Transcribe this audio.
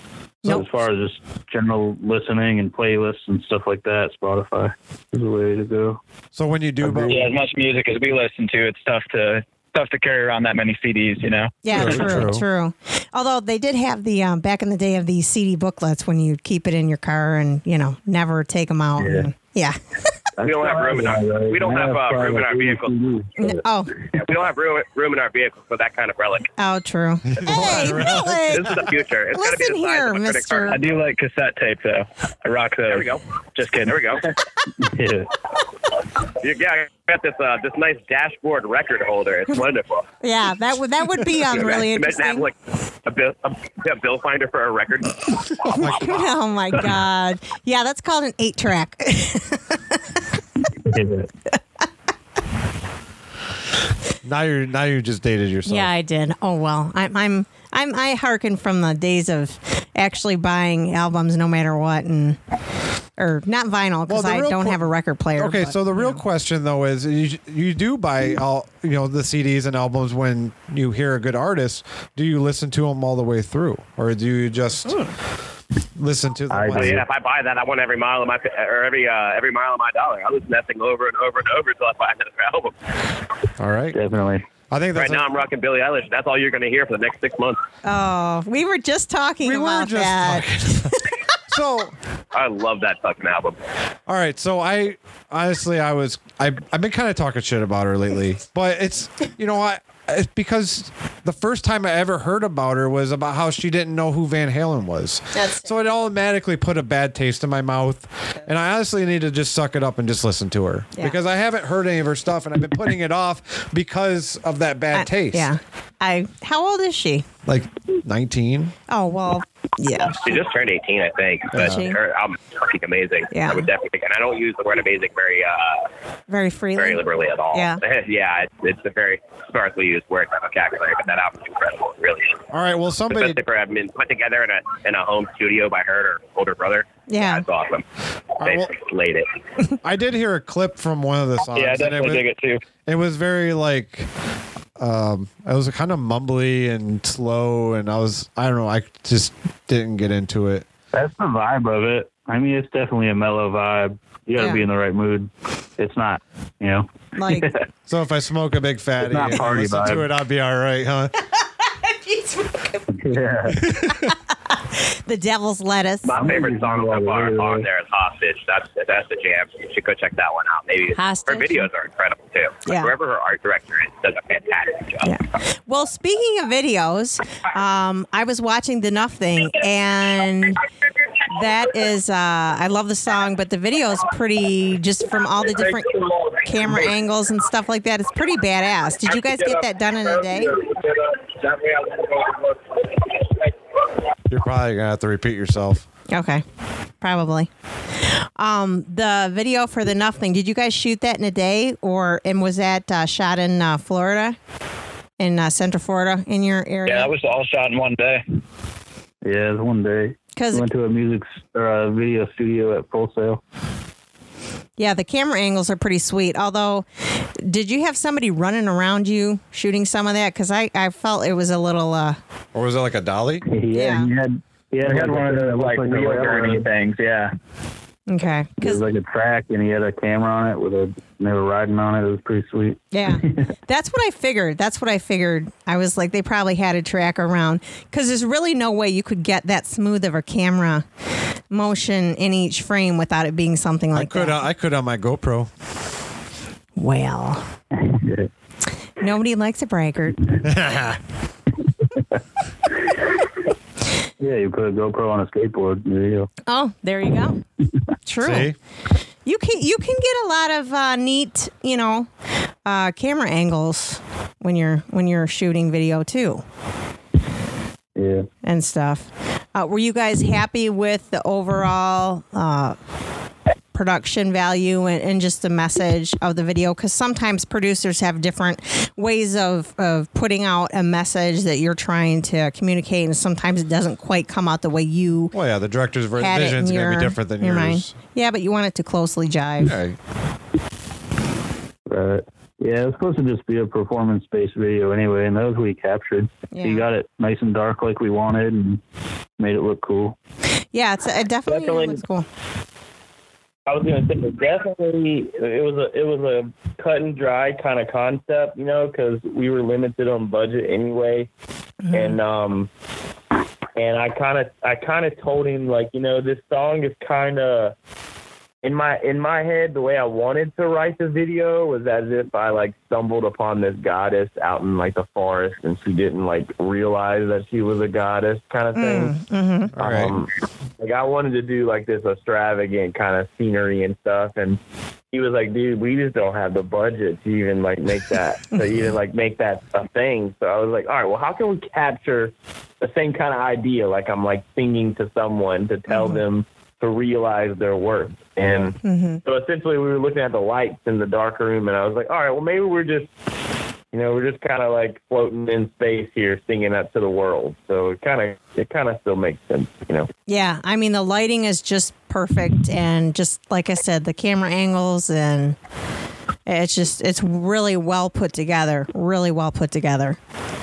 Nope. as far as just general listening and playlists and stuff like that, Spotify is the way to go. so when you do, but Yeah, as much music as we listen to, it's tough to tough to carry around that many CDs. You know. Yeah, True, true, true. true, Although they did have the um, back in the day of the CD booklets when you'd keep it in your car and you know never take them out. Yeah. And, yeah. I We don't have still room in our- one of those. we don't I have, uh, probably room in like our 80 vehicle. CDs, but- Oh, Yeah, we don't have room, room in our vehicle for that kind of relic. oh, true. hey, This really? is the future. It's gotta be Listen the size here, of a credit mister. I card. do like cassette tape though. I rock those. There we go. Just kidding. There we go. Yeah. You- yeah, I got this uh, this nice dashboard record holder. It's wonderful. Yeah, that would that would be um, really Imagine having interesting. like a bill a, a bill finder for a record. Oh my god. Yeah, that's called an eight track. now you're now you just dated yourself. Yeah, I did. Oh well, I'm I'm I'm I hearken from the days of actually buying albums no matter what and or not vinyl Well, because the I real don't que- have a record player. Okay, but- so the real question though is you you do buy all you know the CDs and albums when you hear a good artist. Do you listen to them all the way through, or do you just listen to the I Oh, ones? do. yeah, if I buy that, I want every mile of my or every uh, every mile of my dollar. I listen to that thing over and over and over until I buy another album. All right, Definitely. I think that's Right now, I'm rocking Billie Eilish. That's all you're going to hear for the next six months. Oh, we were just talking we about were just that. talking. so I love that fucking album. All right, so I honestly I was I I've been kind of talking shit about her lately, but it's you know I it's because the first time I ever heard about her was about how she didn't know who Van Halen was. That's- so it automatically put a bad taste in my mouth, and I honestly need to just suck it up and just listen to her Yeah. because I haven't heard any of her stuff and I've been putting it off because of that bad I- taste. Uh, Yeah. I. How old is she? like nineteen. Oh well. Yeah. She just turned 18, I think. But She- her album is fucking amazing. Yeah. I would definitely. And I don't use the word amazing very uh, Very freely. very liberally at all. Yeah. yeah. It's, it's a very sparsely used word in my vocabulary, but that album's incredible. It really is. All right, well somebody Especially for having been put together in a in a home studio by her and her older brother. Yeah. That's awesome. They well- slayed it. I did hear a clip from one of the songs. Yeah, I and it definitely was- dig it too. it was very like um it was kind of mumbly and slow and i was i don't know i just didn't get into it That's the vibe of it. I mean, it's definitely a mellow vibe. You got to Yeah. be in the right mood. It's not, you know. Like so if i smoke a big fatty not and I party listen to vibe. it i'll be all right huh Yeah. the Devil's Lettuce. My favorite song so far on there is Hostage. That's that's the jam. You should go check that one out. Maybe Hostage. her videos are incredible too. Like, Yeah. Whoever her art director is does a fantastic job. Well, speaking of videos, um, I was watching the Nuff thing, and that is, uh, I love the song, but the video is pretty, just from all the different camera angles and stuff like that, it's pretty badass. Did you guys get that done in a day? You're probably gonna have to repeat yourself. Okay, probably. Um, the video for the Nuff thing, did you guys shoot that in a day, or and was that uh, shot in uh, Florida, in uh, Central Florida, in your Yeah, area? that was all shot in one day. Yeah, it was one day. 'Cause- we went to a music s- or a video studio at Full Sail. Yeah, the camera angles are pretty sweet. Although, did you have somebody running around you shooting some of that? Because I, I felt it was a little. Uh, Or was it like a dolly? Yeah, Yeah. he had he had, I had one of it the looked like a real rail on dirty it. things. Yeah. It okay. was Because, like a track, and he had a camera on it with a. And they were riding on it. It was pretty sweet. yeah, that's what I figured. That's what I figured. I was like, they probably had a track around. Because there's really no way you could get that smooth of a camera motion in each frame without it being something I like could that. uh, I could on my GoPro. Well, nobody likes a braggart. Yeah, you put a GoPro on a skateboard. There you go. Oh, there you go. True. See? You can you can get a lot of uh, neat, you know, uh, camera angles when you're when you're shooting video too Yeah. and stuff. Uh, were you guys happy with the overall uh, production value and, and just the message of the video? Because sometimes producers have different ways of, of putting out a message that you're trying to communicate, and sometimes it doesn't quite come out the way you Well, yeah, the director's ver- had it in vision's your, gonna be different than your yours. Mind. Yeah, but you want it to closely jive. Okay. Right. Yeah, it was supposed to just be a performance based video anyway, and that was what he captured. Yeah. He got it nice and dark like we wanted and made it look cool. Yeah, it's, it definitely, Definitely. looks cool. I was gonna say definitely it was a it was a cut and dry kind of concept, you know, because we were limited on budget anyway, and um, and I kind of I kind of told him like you know this song is kind of in my in my head the way I wanted to write the video was as if I like stumbled upon this goddess out in like the forest and she didn't like realize that she was a goddess kind of thing. All right. Um, like I wanted to do like this extravagant kind of scenery and stuff, and he was like, "Dude, we just don't have the budget to even like make that, to even like make that a thing." So I was like, "All right, well, how can we capture the same kind of idea? Like I'm like singing to someone to tell Mm-hmm. them to realize their worth." And Mm-hmm. so essentially, we were looking at the lights in the dark room, and I was like, "All right, well, maybe we're just." you know, we're just kind of like floating in space here, singing out to the world. So it kind of, it kind of still makes sense, you know. Yeah, I mean the lighting is just perfect, and just like I said, the camera angles and it's just it's really well put together. Really well put together.